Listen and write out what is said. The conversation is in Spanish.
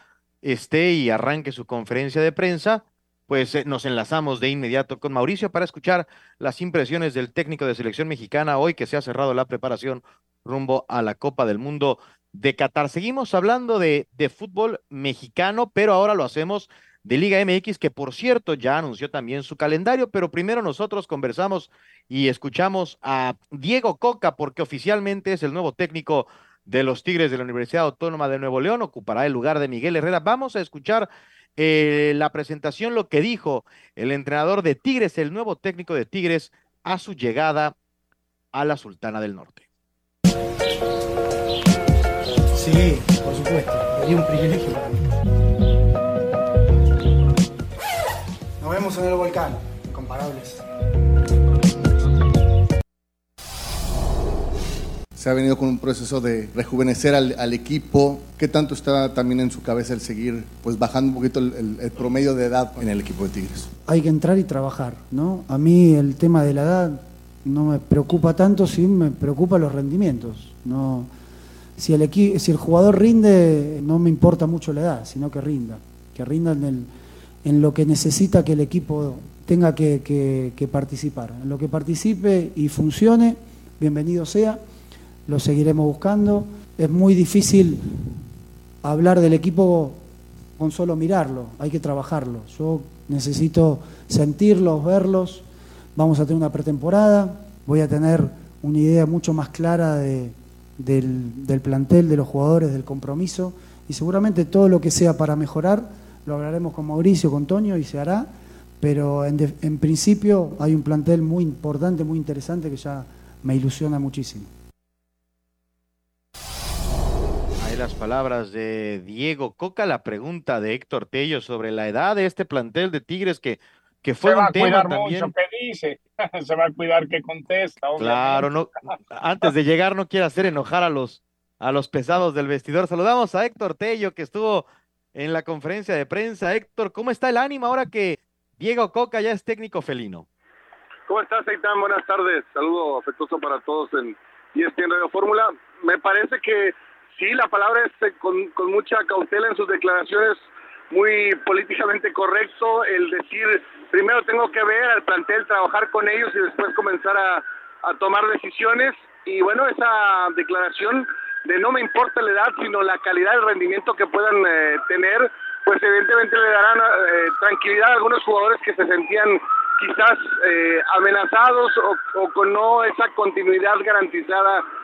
esté y arranque su conferencia de prensa, pues eh, nos enlazamos de inmediato con Mauricio para escuchar las impresiones del técnico de selección mexicana hoy que se ha cerrado la preparación rumbo a la Copa del Mundo de Qatar. Seguimos hablando de, de fútbol mexicano, pero ahora lo hacemos de Liga MX, que por cierto ya anunció también su calendario, pero primero nosotros conversamos y escuchamos a Diego Coca, porque oficialmente es el nuevo técnico de los Tigres de la Universidad Autónoma de Nuevo León, ocupará el lugar de Miguel Herrera. Vamos a escuchar eh, la presentación, lo que dijo el entrenador de Tigres, el nuevo técnico de Tigres, a su llegada a la Sultana del Norte. Sí, por supuesto, sería un privilegio para mí. Vemos en el volcán, incomparables. Se ha venido con un proceso de rejuvenecer al, al equipo. ¿Qué tanto está también en su cabeza el seguir pues bajando un poquito el, el- el promedio de edad en el equipo de Tigres? Hay que entrar y trabajar, ¿no? A mí el tema de la edad no me preocupa tanto, sí me preocupa los rendimientos. No, si, el equi- si el jugador rinde, no me importa mucho la edad, sino que rinda. Que rinda en, el- en lo que necesita que el equipo tenga que, participar. En lo que participe y funcione, bienvenido sea, lo seguiremos buscando. Es muy difícil hablar del equipo con solo mirarlo, hay que trabajarlo. Yo necesito sentirlos, verlos. Vamos a tener una pretemporada, voy a tener una idea mucho más clara de- del, del plantel, de los jugadores, del compromiso y seguramente todo lo que sea para mejorar lo hablaremos con Mauricio, con Toño y se hará, pero en, de- en principio hay un plantel muy importante, muy interesante que ya me ilusiona muchísimo. Ahí las palabras de Diego Coca, la pregunta de Héctor Tello sobre la edad de este plantel de Tigres que, que fue Se va un a tema cuidar también. mucho que dice, se va a cuidar que contesta. Claro, no, antes de llegar no quiere hacer enojar a los, a los pesados del vestidor. Saludamos a Héctor Tello que estuvo en la conferencia de prensa. Héctor, ¿cómo está el ánimo ahora que Diego Coca ya es técnico felino? ¿Cómo estás, Eitan? Buenas tardes. Saludo afectuoso para todos en ESPN Radio Fórmula. Me parece que sí, la palabra es eh, con, mucha cautela en sus declaraciones, muy políticamente correcto el decir, primero tengo que ver al plantel, trabajar con ellos y después comenzar a tomar decisiones. Y bueno, esa declaración de no me importa la edad, sino la calidad del rendimiento que puedan eh, tener, pues evidentemente le darán eh, tranquilidad a algunos jugadores que se sentían quizás eh, amenazados o, con no esa continuidad garantizada